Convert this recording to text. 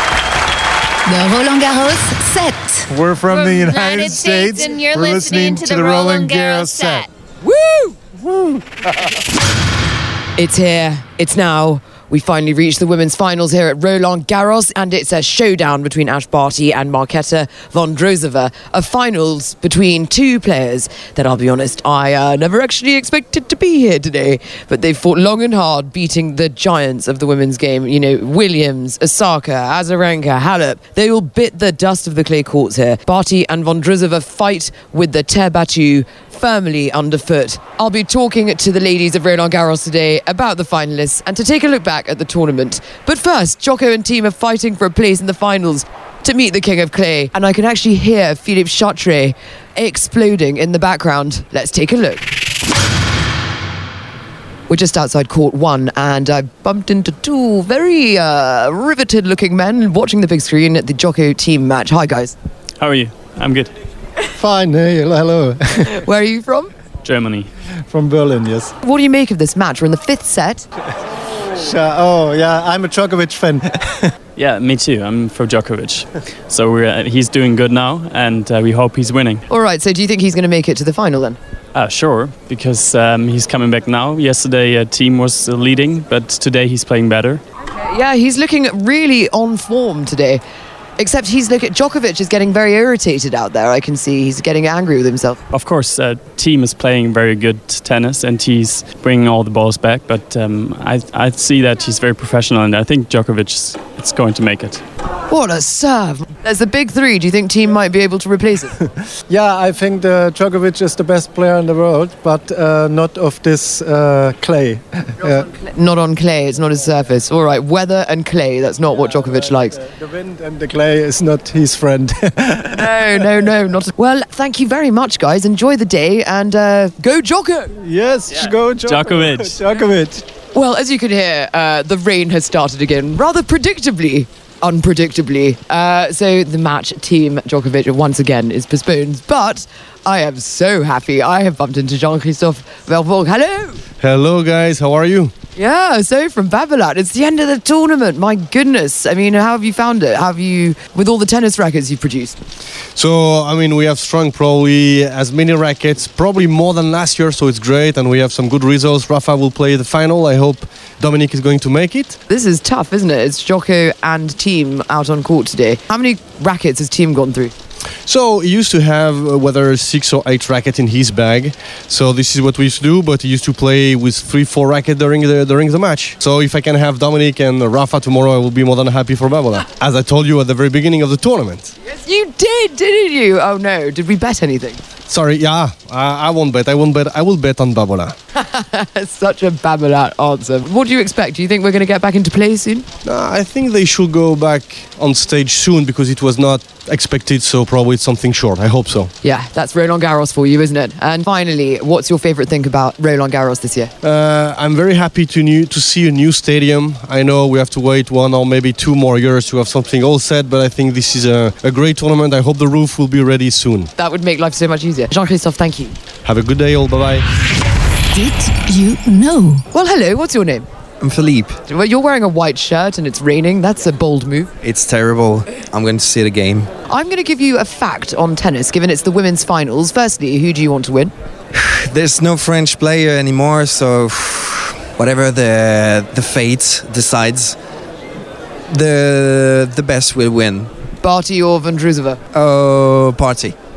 The Roland Garros set. We're from, the United, United States, States, and you're We're listening, to, the Roland Garros set. Woo! Woo! it's here. It's now. We finally reached the women's finals here at Roland Garros, and it's a showdown between Ash Barty and Marketa Vondrosova. A finals between two players that I'll be honest, I uh, never actually expected to be here today. But they fought long and hard, beating the giants of the women's game. You know, Williams, Osaka, Azarenka, Halep. They all bit the dust of the clay courts here. Barty and Vondrosova fight with the Terbatu firmly underfoot. I'll be talking to the ladies of Roland Garros today about the finalists and to take a look back at the tournament. But first, Jocko and team are fighting for a place in the finals to meet the King of Clay. And I can actually hear Philippe Chartre exploding in the background. Let's take a look. We're just outside court one, and I bumped into two very uh, riveted looking men watching the big screen at the Jocko team match. Hi, guys. How are you? I'm good. Fine, hey, hello. Where are you from? Germany. from Berlin, yes. What do you make of this match? We're in the fifth set. Sure. Oh, yeah, I'm a Djokovic fan. Yeah, me too. I'm for Djokovic. So we're, uh, he's doing good now, and uh, we hope he's winning. All right, so do you think he's going to make it to the final then? Uh, sure, because um, he's coming back now. Yesterday, uh, team was uh, leading, but today he's playing better. Yeah, he's looking really on form today. Except he's look at Djokovic is getting very irritated out there. I can see he's getting angry with himself. Of course, uh, team is playing very good tennis, and he's bringing all the balls back. But um, I, I see that he's very professional, and I think Djokovic is it's going to make it. What a serve! There's the big three. Do you think team might be able to replace it? yeah, I think the Djokovic is the best player in the world, but uh, not of this uh, clay. Yeah. not on clay. It's not his surface. All right, weather and clay. That's not what Djokovic likes. The wind and the clay is not his friend. No, no, no, not. Well, thank you very much, guys. Enjoy the day and uh, go Djoko. yes, go Djokovic. Djokovic. Well, as you can hear, uh, the rain has started again, rather predictably. Unpredictably. Uh, so the match team Djokovic once again is postponed. But I am so happy. I have bumped into Jean Christophe Verbourg. Hello! Hello, guys. How are you? Yeah, so from Babolat, it's the end of the tournament. My goodness. I mean, how have you found it? Have you, with all the tennis rackets you've produced? So, I mean, we have strung probably as many rackets, probably more than last year, so it's great. And we have some good results. Rafa will play the final. I hope Dominic is going to make it. This is tough, isn't it? It's Jocko and team out on court today. How many rackets has team gone through? So, he used to have uh, whether six or eight rackets in his bag. So, this is what we used to do, but he used to play with three, four rackets during the, during the match. So, if I can have Dominic and Rafa tomorrow, I will be more than happy for Babolat, as I told you at the very beginning of the tournament. You did, didn't you? Oh no, did we bet anything? Sorry, yeah, I, I won't bet. I won't bet. I will bet on Babolat. That's such a Babolat answer. What do you expect? Do you think we're going to get back into play soon? Uh, I think they should go back on stage soon because it was not expected, so probably it's something short. I hope so. Yeah, that's Roland Garros for you, isn't it? And finally, what's your favourite thing about Roland Garros this year? Uh, I'm very happy to new to see a new stadium. I know we have to wait one or maybe two more years to have something all set, but I think this is a, a great tournament. I hope the roof will be ready soon. That would make life so much easier. Jean Christophe, thank you. Have a good day, all. Bye bye. Did you know? Well, hello, what's your name? I'm Philippe. Well, you're wearing a white shirt and it's raining. That's a bold move. It's terrible. I'm going to see the game. I'm going to give you a fact on tennis, given it's the women's finals. Firstly, who do you want to win? There's no French player anymore, so whatever the the fate decides, the the best will win. Barty or Vondrusova? Oh, party.